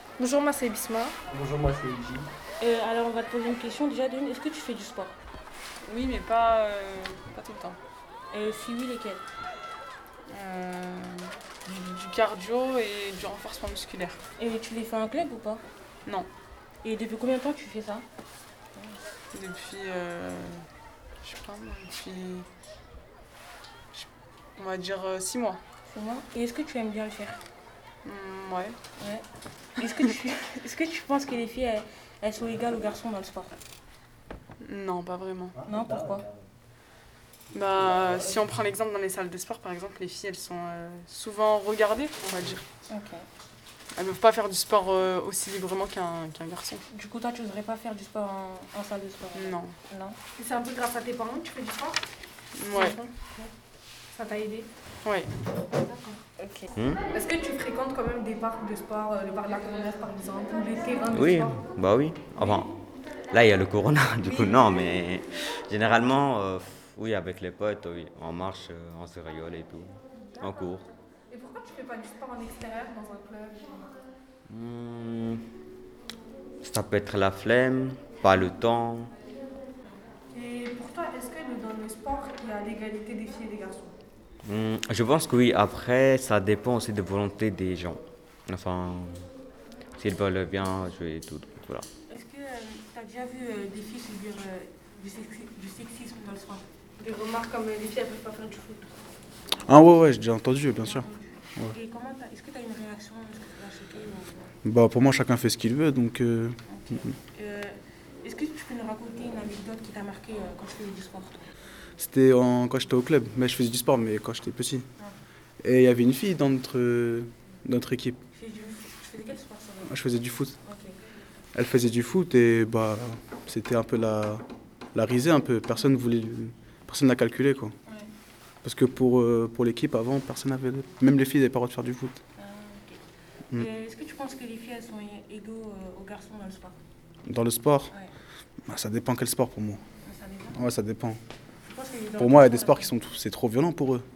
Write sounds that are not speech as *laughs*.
Bonjour, moi c'est Bisma. Bonjour, moi c'est Iji. Euh, alors, on va te poser une question. Déjà, d'une, est-ce que tu fais du sport Oui, mais pas, pas tout le temps. Euh, Si oui, lesquels Euh, du, cardio et du renforcement musculaire. Et tu les fais en club ou pas Non. Et depuis combien de temps tu fais ça Depuis. euh, je sais pas, depuis. On va dire 6 mois. Mm, C'est moi. Et est-ce que tu aimes bien le faire ouais. Ouais. Est-ce que, tu... *laughs* est-ce que tu penses que les filles, elles, elles sont égales aux garçons dans le sport Non, pas vraiment. Non, pourquoi Bah, si on prend l'exemple dans les salles de sport, par exemple, les filles, elles sont euh, souvent regardées, on va dire. Ok. Elles ne peuvent pas faire du sport euh, aussi librement qu'un qu'un garçon. Du coup, toi, tu n'oserais pas faire du sport en, en salle de sport Non. Non. C'est un peu grâce à tes parents que tu fais du sport Ouais, Ça t'a aidé ouais. Ok. Est-ce que tu fréquentes quand même des parcs de sport, euh, le parc de la Courneuve par exemple, ou les terrains de Oui, sport bah oui. Enfin, là, il y a le corona, *laughs* du coup, non, mais généralement, euh, oui, avec les potes, oui, on marche, euh, on se rigole et tout. On court. Et pourquoi tu fais pas du sport en extérieur dans un club Hmm, ça peut être la flemme, pas le temps. Et pour toi, est-ce que dans le sport, il y a l'égalité des filles et des garçons Hmm, je pense que oui, après, ça dépend aussi de volonté des gens. Enfin, s'ils veulent bien jouer et tout, voilà. Est-ce que tu as déjà vu euh, des filles subir euh, du, sexi- du sexisme dans le sport Des remarques comme euh, les filles, elles peuvent pas faire du foot. Ah ouais, ouais, j'ai déjà entendu, bien sûr. Et comment t'as- est-ce que tu as une réaction Est-ce que tu l'as choquée ou- Bah pour moi, chacun fait ce qu'il veut, donc... euh, Euh, Est-ce que tu peux nous raconter une anecdote qui t'a marqué euh, quand tu faisais du sport C'était en- quand j'étais au club, mais je faisais du sport, mais quand j'étais petit. Et il y avait une fille dans notre, euh, notre équipe, Tu faisais, du- tu faisais quel sport ça va je faisais du foot. Ok. Elle faisait du foot et bah c'était un peu la, la risée, un peu. Personne voulait, personne l'a calculé quoi. Parce que pour, euh, pour l'équipe avant, personne n'avait, même les filles n'avaient pas le droit de faire du foot. Ah, ok. Mm. Euh, Est-ce que tu penses que les filles elles sont é- égaux euh, aux garçons dans le sport Dans le sport, Ouais. bah, ça dépend quel sport pour moi. Ça dépend. Ouais, ça dépend. Je pense que dans Pour le moi, il y a sport, des sports qui sont, tout- c'est trop violent pour eux,